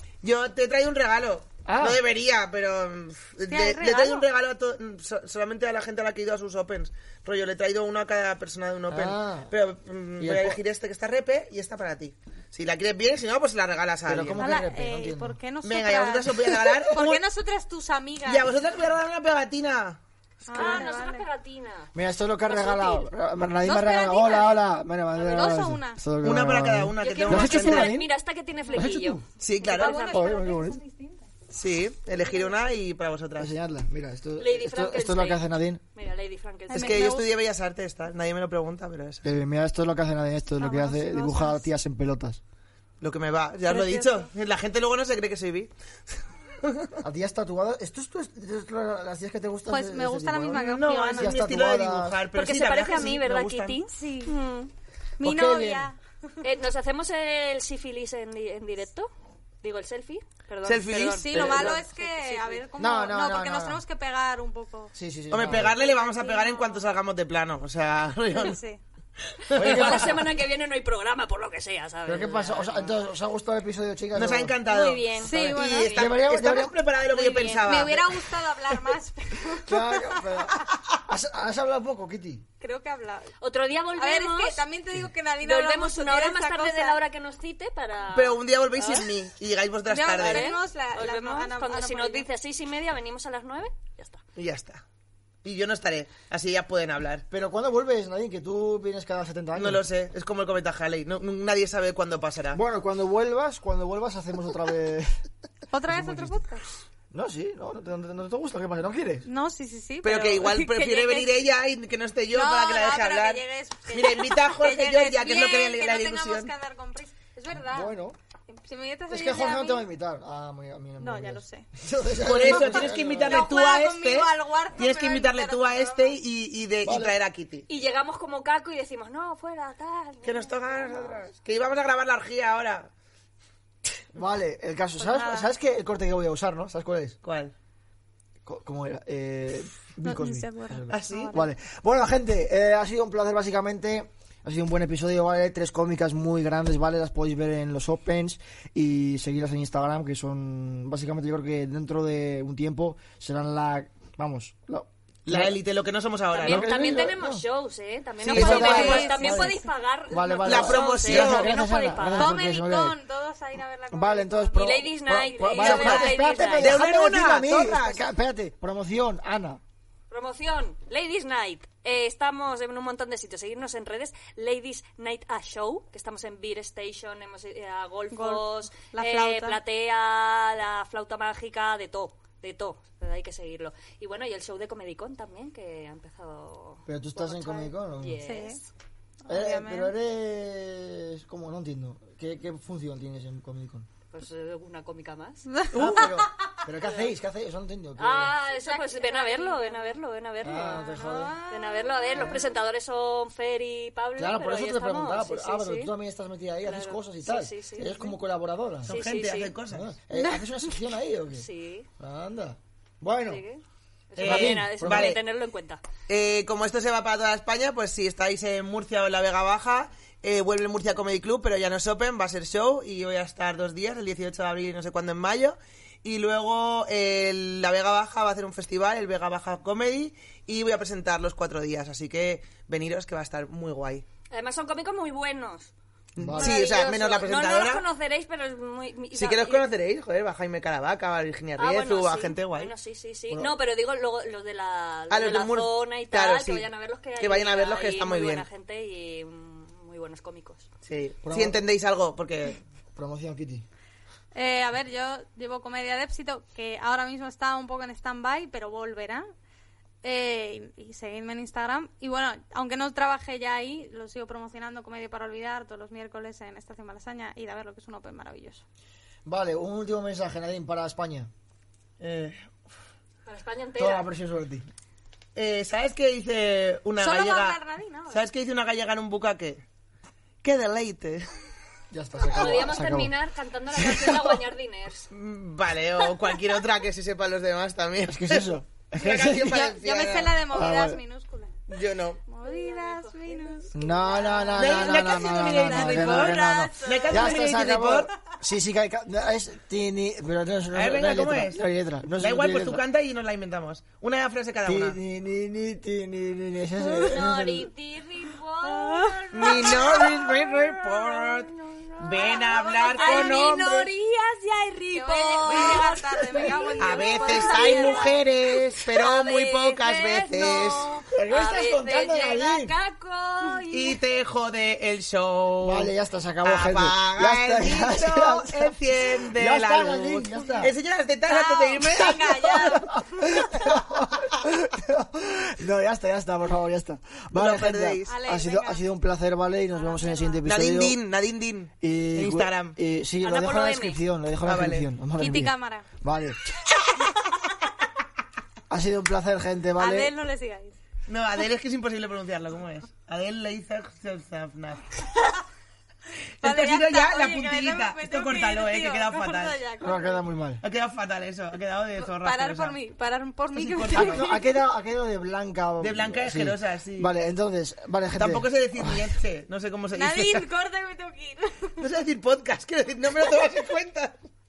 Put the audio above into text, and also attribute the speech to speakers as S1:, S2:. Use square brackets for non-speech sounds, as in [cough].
S1: Yo te he traído un regalo.
S2: Ah.
S1: No debería, pero mm, le,
S3: Tía, ¿hay
S1: le he traído
S3: regalo?
S1: un regalo a to- mm, so- solamente a la gente a la que he ido a sus opens. Rollo, le he traído uno a cada persona de un open.
S2: Ah.
S1: Pero mm,
S2: Y
S1: voy
S2: el
S1: a
S2: po-
S1: elegir este que está repe y esta para ti. Si la quieres bien, si no, pues la regalas a
S2: Pero
S1: alguien.
S2: ¿cómo
S3: Ala,
S2: que repito? No
S3: eh,
S2: entiendo.
S3: ¿Por qué nosotras?
S1: Venga, y a vosotras os voy a regalar
S3: [laughs] ¿Por qué
S1: un-
S3: nosotras tus amigas?
S1: Y a vosotras voy a regalar una pegatina.
S2: pues,
S3: Ah,
S4: Ah,
S3: vale,
S4: no es una
S3: vale.
S4: pegatina.
S2: Mira, esto es lo que ha regalado. Ra- Nadine
S3: ¿Dos
S2: me ha regalado.
S3: pegatinas?
S2: Hola, hola. Mira, me ha regalado
S3: ¿Dos o
S2: eso.
S3: una?
S2: Esto es lo que me
S1: Una
S2: ha
S1: para
S2: regalado.
S1: cada una, que
S4: Yo
S1: tengo
S4: quiero
S2: ¿Lo has
S1: más
S2: hecho tú,
S1: gente.
S2: David?
S4: Mira, esta que tiene
S2: ¿Lo has hecho
S4: flequillo.
S2: tú?
S1: Sí,
S3: Vamos
S1: claro.
S3: a-
S2: Joder, qué bonito.
S1: Sí, elegir una y para vosotras.
S2: Enseñadla. Mira, esto,
S4: Lady
S2: esto, esto es lo que hace
S4: Frankenstein.
S2: Nadine.
S4: Mira, Lady Frankenstein.
S1: Es
S3: Me-
S1: que
S3: me
S1: yo
S3: gusta.
S1: estudié Bellas Artes, tal. Nadie me lo pregunta, pero es
S2: Eh, Mira, esto es lo que hace Nadine. Esto es lo que
S3: Vamos,
S2: hace.
S3: vamos.
S2: Dibuja a tías en pelotas.
S1: lo que me va. Ya os lo he dicho.
S3: Precioso.
S1: La gente luego no se cree que soy bi.
S2: A tías tatuadas. ¿Esto es, tu- esto es la- las tías que te gustan?
S3: Pues
S2: de-
S3: me
S2: de
S3: gusta la
S2: tipo,
S3: misma
S2: ¿no?
S3: que
S1: No,
S3: Fiona.
S1: ese es mi
S2: Tías
S1: estilo de
S2: tatuadas.
S1: dibujar. Pero
S4: Porque
S1: sí,
S4: se
S1: la verdad
S4: parece a
S1: es que sí,
S4: mí,
S1: me
S4: ¿verdad,
S1: gustan.
S4: Kitty?
S3: Sí.
S4: Mm.
S2: Pues
S3: Mi
S2: qué
S3: novia.
S4: Eh, ¿Nos hacemos el sífilis en, di- en directo? Digo, el selfie. Perdón.
S1: Selfilis.
S4: perdón.
S3: Sí,
S1: Pero-
S3: lo malo
S1: no,
S3: es que, a ver
S2: Pues
S3: cómo...
S2: No, no, no,
S3: porque
S2: no,
S3: nos
S2: no.
S3: tenemos que pegar un poco.
S2: Sí, sí, Ah, sí.
S1: Hombre,
S2: no.
S1: pegarle le vamos a pegar en cuanto salgamos de plano. O sea, [laughs]
S3: Sí,
S1: yo-
S3: sí.
S2: Oye, ¿qué
S4: Igual la
S2: pasa?
S4: semana que viene no hay programa, por lo que sea, ¿sabes?
S2: ¿Pero qué pasa? O sea, entonces, ¿os ha gustado el episodio, chicas?
S1: nos
S2: ¿O-
S1: ha encantado.
S4: Muy bien.
S3: Sí,
S1: Y
S3: bueno.
S1: está,
S2: Deberíamos-
S1: está más
S2: deberíamos-
S1: preparada de lo que
S4: Muy
S1: yo
S4: bien.
S1: pensaba.
S3: [laughs] Me hubiera gustado hablar más, pero...
S2: Claro, pero- ¿Has, has hablado poco, Kitty?
S3: Creo que he hablado.
S4: Otro día volvemos.
S3: A ver, es que también te digo que Nadine habla
S4: volvemos
S3: mucho
S4: una hora
S3: de
S4: más
S3: esta
S4: tarde de
S3: cosa.
S4: la hora que nos cite para. ¿eh?
S1: Pero un día volvéis sin mí y llegáis vosotras
S3: Ya
S1: tarde.
S3: volveré. Volvemos la- la-
S4: Volvemos.
S3: Ana-
S4: cuando
S3: Ana
S4: si nos
S3: Molina.
S4: dice seis y media, venimos a las nueve. Ya está.
S1: Y ya está. Y yo no estaré. Así ya pueden hablar.
S2: ¿Pero cuándo vuelves, Nadine? Que tú vienes cada 70 años.
S1: No lo sé. Es como el cometa Halley. No- no- nadie sabe cuándo pasará.
S2: Bueno, cuando vuelvas, cuando vuelvas hacemos otra vez... [laughs]
S3: ¿Otra vez otro podcast?
S2: No, sí, no, no te, no te- no te gusta, ¿qué pasa? ¿No quieres?
S3: No, sí, sí, sí.
S1: pero, que
S3: [laughs]
S1: igual prefiere
S3: llegues-
S1: venir ella y que no esté yo
S3: No,
S1: para que la
S3: no,
S1: deje
S3: pero que
S1: hablar.
S3: llegues- [laughs] que-
S1: Mira, invita a Jorge y
S3: llegues
S1: Georgia, que es lo que
S3: bien,
S1: le- la
S3: no tengamos
S1: ilusión.
S3: que andar con prisa. Es verdad.
S2: Bueno.
S3: Si me invitas a
S2: Es que
S3: Georgia
S2: Jorge
S3: a
S2: no te va a
S3: mí-
S2: invitar. Ah, muy- a mí no, me
S3: No, ya
S2: digas.
S3: lo sé.
S2: [laughs] Entonces,
S1: Por
S2: ya no me
S1: eso tienes que
S2: gusta.
S1: invitarle
S3: No
S1: tú a
S3: juega
S1: este.
S3: conmigo al Warzone,
S1: Tienes que
S3: pero
S1: invitarle
S3: invitar a
S1: tú a
S3: otro
S1: este
S3: programa.
S1: y, y de, y
S2: Vale.
S1: traer a Kitty.
S4: Y llegamos como caco y decimos, no, fuera, tal.
S1: Que nos toca a nosotras. Que íbamos a grabar la orgía ahora.
S2: Vale, el
S3: Pues
S2: caso, ¿sabes, ¿sabes qué? El corte que voy a usar, ¿no? ¿Sabes cuál es?
S1: ¿Cuál?
S2: Co- ¿Cómo era? Eh, Bill
S3: No, ni
S2: Cosby.
S3: se acuerda.
S1: ¿Ah, sí?
S2: Vale. Bueno, gente, eh, ha sido un placer básicamente. Ha sido un buen episodio, ¿vale? Tres cómicas muy grandes, ¿vale? Las podéis ver en los Opens y seguirlas en Instagram, que son básicamente yo creo que dentro de un tiempo serán la... Vamos, la-
S1: La élite, lo que no somos ahora,
S4: También,
S1: ¿no?
S4: también
S2: No, no,
S4: tenemos
S2: no.
S4: shows, ¿eh? También,
S1: Sí,
S4: nos podéis-
S2: vale,
S4: también-
S2: sí,
S4: también
S2: sí.
S4: podéis pagar
S2: Vale, vale,
S1: La
S4: los
S1: promoción.
S4: shows, ¿eh?
S1: Gracias,
S4: También nos
S2: gracias, Ana,
S1: Ah,
S4: podéis pagar.
S2: gracias. porque
S3: Comedy
S2: se me había
S3: Con, todos a ir a ver la
S2: Vale,
S3: Comedy
S2: entonces...
S3: Con.
S2: pro-
S4: Ladies
S2: pro-
S4: Night,
S2: pro-
S4: eh,
S2: vale,
S4: yo veo
S2: espérate,
S4: Ladies
S2: espérate,
S4: Night.
S2: pero
S1: De
S2: déjame
S1: una,
S2: decirlo a mí.
S1: zorras.
S2: Espera, Espérate, promoción, Ana.
S4: Promoción, Ladies Night. Eh, estamos en un montón de sitios. Seguirnos en redes. Ladies Night a Show, que estamos en Beer Station, hemos ido a golfos,
S3: Golf, la
S4: eh,
S3: flauta.
S4: platea, la flauta mágica, de todo. De todo. Pero Hay que seguirlo. Y bueno, y el show de Comedicón también, que ha empezado.
S2: Pero tú estás en Comic Con, ¿no?
S4: Yes.
S3: Sí.
S2: Eh,
S3: Obviamente.
S2: pero eres... ¿Cómo? No entiendo. ¿Qué, qué función tienes en Comic Con?
S4: Pues eh, una cómica
S3: [laughs]
S4: más.
S2: Ah, pero, pero ¿qué
S4: [laughs]
S2: hacéis? ¿Qué hacéis? Eso no entiendo. ¿Qué-
S4: Uh. Ah, eso pues ven a verlo, ven a verlo, ven a verlo.
S2: Ah, te jodes.
S4: Ven a verlo, a ver,
S3: Ah.
S4: los presentadores son Fer y Pablo.
S2: Claro, por
S4: pero
S2: eso
S4: ahí
S2: te lo
S4: estamos.
S2: preguntaba.
S4: Sí,
S2: pero-
S4: sí,
S2: ah, pero
S4: sí.
S2: tú también estás metida ahí, haces
S4: Claro.
S2: cosas y
S4: Sí,
S2: tal.
S4: sí, sí.
S2: Eres como colaboradora.
S4: Sí, sí,
S1: Gente,
S4: sí.
S1: hace cosas.
S2: Ah,
S4: [laughs]
S2: eh, ¿Haces una sección ahí o qué?
S4: Sí.
S2: Anda. Bueno,
S4: Sigue. Eso
S1: Eh,
S4: también, eso
S1: vale.
S4: también tenerlo en cuenta.
S1: Eh, como esto se va para toda España, pues si estáis en Murcia o en la Vega Baja, eh, vuelve el Murcia Comedy Club, pero ya no es open, va a ser show y voy a estar dos días, el 18 de abril y no sé cuándo en mayo. Y luego eh, la Vega Baja va a hacer un festival, el Vega Baja Comedy, y voy a presentar los cuatro días, así que veniros que va a estar muy guay.
S4: Además son cómicos muy buenos.
S2: Vale.
S1: Sí, o sea, menos la
S4: No, No los
S1: presentadora.
S4: conoceréis, pero es muy... muy-
S1: sí que los conoceréis, joder, va Jaime Caravaca, va Virginia
S4: Ah,
S1: Riezu,
S4: bueno,
S1: va
S4: sí.
S1: gente guay.
S4: Bueno, sí, sí, sí. No, pero digo luego los de la, los
S1: Ah,
S4: de
S1: los de
S4: la
S1: Mur-
S4: zona y tal,
S1: claro,
S4: que
S1: sí.
S4: vayan a verlos que,
S1: Que
S4: hay
S1: vayan a verlos, que
S4: ahí
S1: está muy bien.
S4: buena gente y mm, muy buenos cómicos.
S1: Sí,
S2: Por
S1: si
S2: favor.
S1: entendéis algo, porque...
S2: promoción, Kitty.
S3: Eh, a ver, yo llevo comedia de éxito, que ahora mismo está un poco en stand-by, pero volverá. Eh, y, y seguidme en Instagram. Y bueno, aunque no trabaje ya ahí, lo sigo promocionando Comedia para Olvidar todos los miércoles en Estación Malasaña. Y a ver lo que es un open maravilloso.
S2: Vale, un último mensaje, Nadine, para España.
S1: eh,
S4: Para
S2: Toda
S4: España
S2: la
S4: entera.
S2: presión sobre ti.
S1: Eh, ¿Sabes qué dice una
S3: Solo va a
S1: gallega?
S3: hablar Nadine ahora.
S1: ¿Sabes qué dice una gallega en un bucaque? ¡Qué deleite!
S2: Ya está, se acabó.
S4: Podríamos
S2: se acabó.
S4: terminar
S1: [laughs]
S4: cantando la canción de Guañar Diners.
S1: Mm, [laughs] Vale, o cualquier otra que se sepa los demás también.
S2: Es que es eso.
S1: [laughs] Una [laughs] canción
S3: Yo, yo me sé la
S1: Ah,
S3: de movidas
S2: vale.
S3: minúsculas.
S1: Yo no.
S3: Movidas minúsculas.
S2: No, no, no, no,
S1: Me-
S2: no, no,
S1: me
S2: no,
S1: casi
S2: no,
S1: no
S2: no,
S1: miré
S2: no,
S1: Disney
S2: que no,
S1: Report.
S2: que no, no.
S1: Me casi
S2: Ya
S1: no
S2: está,
S1: miré
S2: se
S1: Disney
S2: acabó.
S1: Report.
S2: Sí, sí, que hay... ca- Es... Tini... Pero no, no, no,
S1: A ver,
S2: no
S1: venga,
S2: hay
S1: ¿cómo
S2: letra,
S1: es?
S2: No hay letra. No sé
S1: da
S2: si
S1: igual,
S2: tiene
S1: pues tú
S2: letra.
S1: canta y nos la inventamos. Una frase cada una.
S2: Ti, ni, ni, ti, ni, ni, ni, ese es el- ese es el- [laughs]
S4: Nori, dirri,
S1: Ah.
S4: bor-
S1: Minorities Report. Ven a hablar
S4: Hay
S1: con hombres.
S4: minorías y hay
S3: Que voy a voy a llegar
S4: ripos.
S3: tarde, me cago en Dios.
S1: A veces hay mujeres, pero muy pocas veces.
S4: no.
S2: Pero
S4: A
S2: no estás
S4: veces
S2: contando,
S4: llega
S2: Nadine.
S4: Caco y...
S1: Y te jode el show.
S2: Vale, ya está, se acabó, gente.
S1: Apaga
S2: Ya
S1: el
S2: está, [laughs] ya
S1: micro,
S2: está.
S1: enciende
S2: Ya
S1: la
S2: está,
S1: luz.
S2: Nadine, ya está.
S1: Enseña las tetas antes
S3: Ah,
S1: de irme.
S4: Venga, ya.
S2: No, ya está, ya está, por favor, ya está. Vale,
S1: lo
S2: gente,
S1: perdéis.
S3: Ale,
S2: ha sido,
S3: venga.
S2: ha sido un placer, ¿vale? Y nos vemos en el siguiente episodio.
S1: [laughs] Nadine Din, Nadine Din.
S2: Y-
S1: en Instagram.
S2: eh, sí, lo
S4: Ana
S2: dejo en
S4: Polo
S2: la
S4: M.
S2: descripción, lo dejo en la
S1: Ah, vale.
S2: descripción. Madre
S3: Kitty
S2: mía.
S3: cámara.
S2: Vale. ha sido un placer, gente,
S3: A
S2: ¿vale?
S3: él no le sigáis.
S1: No, Adele es que es imposible pronunciarlo, ¿cómo es? Adele le hizo Esto
S3: Vale,
S1: ha
S3: ya
S1: sido ya
S3: está.
S1: la
S3: Oye, que me tengo-
S1: puntillita.
S3: me
S1: Esto
S3: tengo que ir,
S1: cortalo, eh, que
S3: tío.
S1: queda
S3: Me corto
S1: fatal.
S3: ya,
S2: No, ha quedado muy mal.
S1: Ha quedado fatal eso, ha quedado de zorra.
S3: Parar
S1: asquerosa.
S3: por mí, parar por mí.
S1: sí
S3: que me
S1: corta.
S2: Ha,
S3: tengo que
S2: no,
S3: ir. [laughs]
S2: ha quedado, ha quedado de blanca.
S1: De blanca y asquerosa, sí.
S2: Vale, entonces, vale, gente.
S1: Tampoco sé decir nietzsche, no sé cómo se dice. [laughs]
S3: Nadine, corta que me tengo que ir. [laughs]
S1: No sé decir podcast, quiero decir, no me lo tomas en cuenta.